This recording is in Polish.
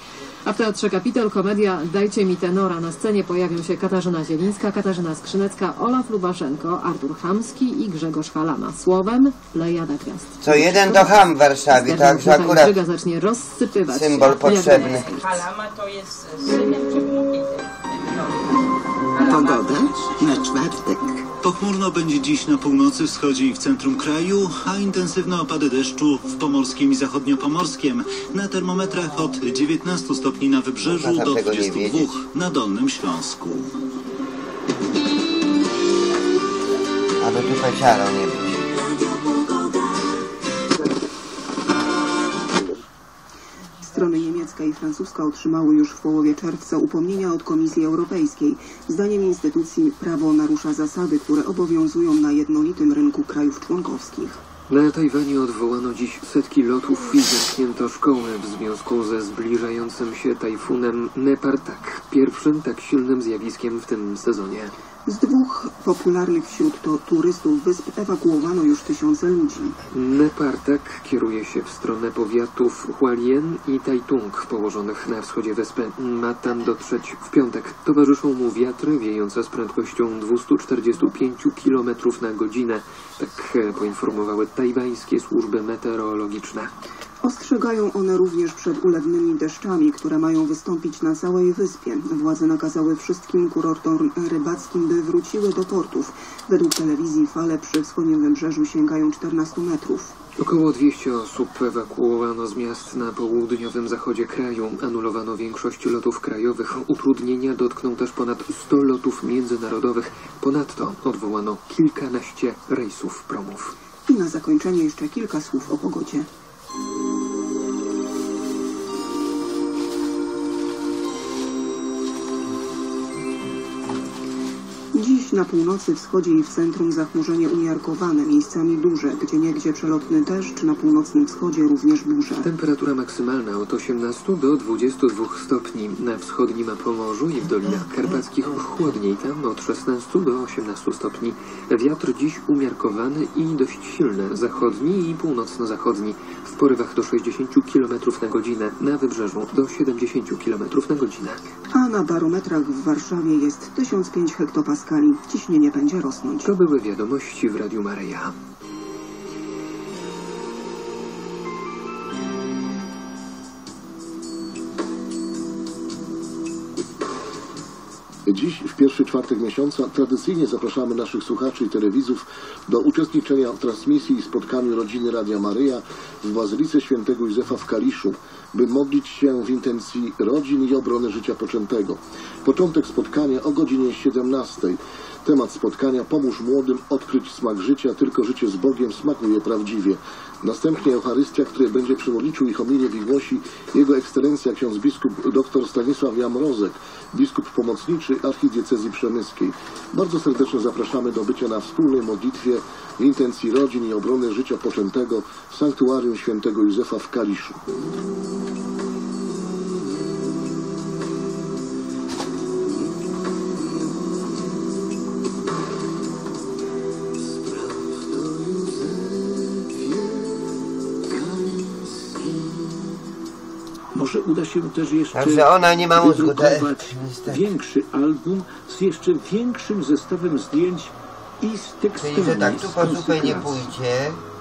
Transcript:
A w Teatrze Kapitol komedia Dajcie mi tenora. Na scenie pojawią się Katarzyna Zielińska, Katarzyna Skrzynecka, Olaf Lubaszenko, Artur Chamski i Grzegorz Halama. Słowem Plejada Gwiazd. Co jeden to ham w Warszawie, także akurat zacznie rozsypywać symbol się potrzebny. Halama to jest synem Czerwonogiezy. Pogoda na czwartek. Pochmurno będzie dziś na północy, wschodzie i w centrum kraju, a intensywne opady deszczu w pomorskim i zachodniopomorskiem. Na termometrach od 19 stopni na wybrzeżu do tego nie 22 wiedzieć. na Dolnym Śląsku. Aby tu peciarą nie być. I francuska otrzymały już w połowie czerwca upomnienia od Komisji Europejskiej. Zdaniem instytucji prawo narusza zasady, które obowiązują na jednolitym rynku krajów członkowskich. Na Tajwanie odwołano dziś setki lotów i zamknięto szkoły w związku ze zbliżającym się tajfunem Nepartak, pierwszym tak silnym zjawiskiem w tym sezonie. Z dwóch popularnych wśród to turystów wysp ewakuowano już tysiące ludzi. Nepartak kieruje się w stronę powiatów Hualien i Taitung położonych na wschodzie wyspy. Ma tam dotrzeć w piątek. Towarzyszą mu wiatry wiejące z prędkością 245 km na godzinę. Tak poinformowały tajwańskie służby meteorologiczne. Ostrzegają one również przed ulewnymi deszczami, które mają wystąpić na całej wyspie. Władze nakazały wszystkim kurortom rybackim, by wróciły do portów. Według telewizji fale przy wschodnim wybrzeżu sięgają 14 metrów. Około 200 osób ewakuowano z miast na południowym zachodzie kraju. Anulowano większość lotów krajowych. Utrudnienia dotkną też ponad 100 lotów międzynarodowych. Ponadto odwołano kilkanaście rejsów promów. I na zakończenie jeszcze kilka słów o pogodzie. Thank you. Dziś na północy, wschodzie i w centrum zachmurzenie umiarkowane, miejscami duże, gdzie niegdzie przelotny deszcz, na północnym wschodzie również burze. Temperatura maksymalna od 18 do 22 stopni. Na wschodnim Pomorzu i w Dolinach Karpackich chłodniej, tam od 16 do 18 stopni. Wiatr dziś umiarkowany i dość silny, zachodni i północno-zachodni. W porywach do 60 km na godzinę, na wybrzeżu do 70 km na godzinę. Na barometrach w Warszawie jest 1005 hektopaskali. Ciśnienie będzie rosnąć. To były wiadomości w Radiu Maryja. Dziś, w pierwszy czwartek miesiąca, tradycyjnie zapraszamy naszych słuchaczy i telewizów do uczestniczenia w transmisji i spotkaniu rodziny Radia Maryja w Bazylice Świętego Józefa w Kaliszu, by modlić się w intencji rodzin i obrony życia poczętego. Początek spotkania o godzinie 17. Temat spotkania Pomóż młodym odkryć smak życia, tylko życie z Bogiem smakuje prawdziwie. Następnie Eucharystia, której będzie przewodniczył i homilię wygłosi Jego Ekscelencja ksiądz biskup dr Stanisław Jamrozek, biskup pomocniczy archidiecezji przemyskiej. Bardzo serdecznie zapraszamy do bycia na wspólnej modlitwie w intencji rodzin i obrony życia poczętego w sanktuarium świętego Józefa w Kaliszu. Uda się też jeszcze Także ona nie ma mózgu, większy album z jeszcze większym zestawem zdjęć i z tekstami. Czyli, że tak tu z po zupę nie pójdzie.